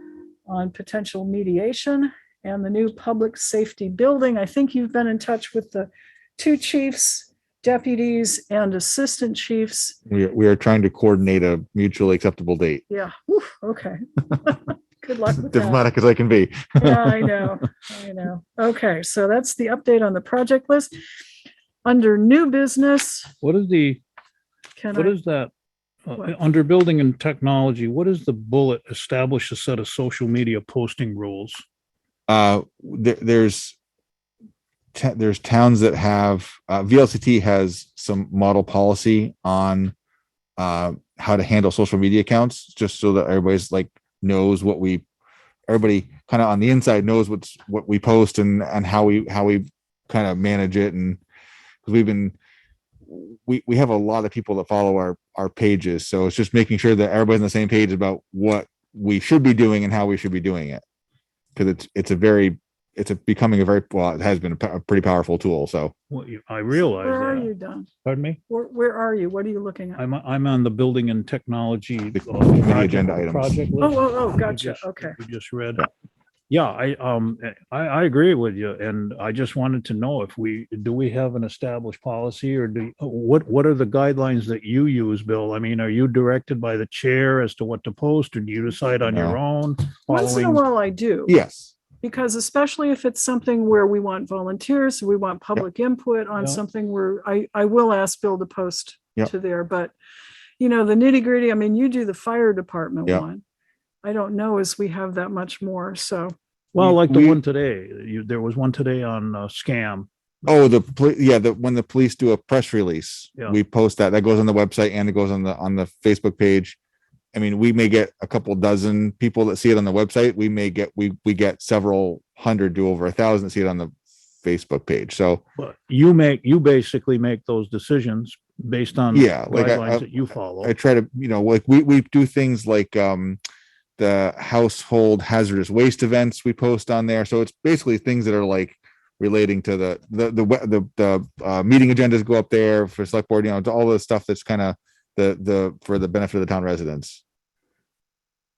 on potential mediation and the new public safety building. I think you've been in touch with the two chiefs, deputies, and assistant chiefs. We, we are trying to coordinate a mutually acceptable date, Yeah, whew, okay. Good luck with that. diplomatic as I can be. Yeah, I know, I know. Okay, so that's the update on the project list. Under new business, What is the, can what I, is that? uh, What? Under building and technology, what is the bullet establish a set of social media posting rules? Uh, there, there's ta- there's towns that have uh, VLCT has some model policy on uh, how to handle social media accounts, just so that everybody's like knows what we everybody kind of on the inside knows what's what we post and and how we how we kind of manage it and because we've been we we have a lot of people that follow our our pages so it's just making sure that everybody's on the same page about what we should be doing and how we should be doing it because it's it's a very it's a becoming a very well it has been a, p- a pretty powerful tool so What you, I where are realize that. you, Don? Pardon me? Where, where are you? What are you looking at? I'm, I'm on the building and technology. uh, community project- agenda items. project Oh, list. oh, oh, we gotcha, just- okay. We just read. Yeah, I, um, I, I agree with you. And I just wanted to know if we, do we have an established policy or do, what, what are the guidelines that you use, Bill? I mean, are you directed by the chair as to what to post or do you decide on your own? Once in a following- while I do. yes Because especially if it's something where we want volunteers, we want public input on Yeah. something where I, I will ask Bill to post Yeah. to there, but you know, the nitty gritty, I mean, you do the fire department Yeah. one. I don't know as we have that much more, so, Well, We- like the we- one today, you, there was one today on uh, scam. oh the poli- yeah the when the police do a press release Yeah. we post that that goes on the website and it goes on the on the facebook page i mean we may get a couple dozen people that see it on the website we may get we we get several hundred to over a thousand that see it on the facebook page so But you make, you basically make those decisions based on Yeah, like I- I- guidelines that you follow. I try to, you know, like we we do things like um the household hazardous waste events we post on there. So it's basically things that are like relating to the the the we- the, the uh, meeting agendas go up there for select board, you know, to all the stuff that's kind of the the for the benefit of the town residents.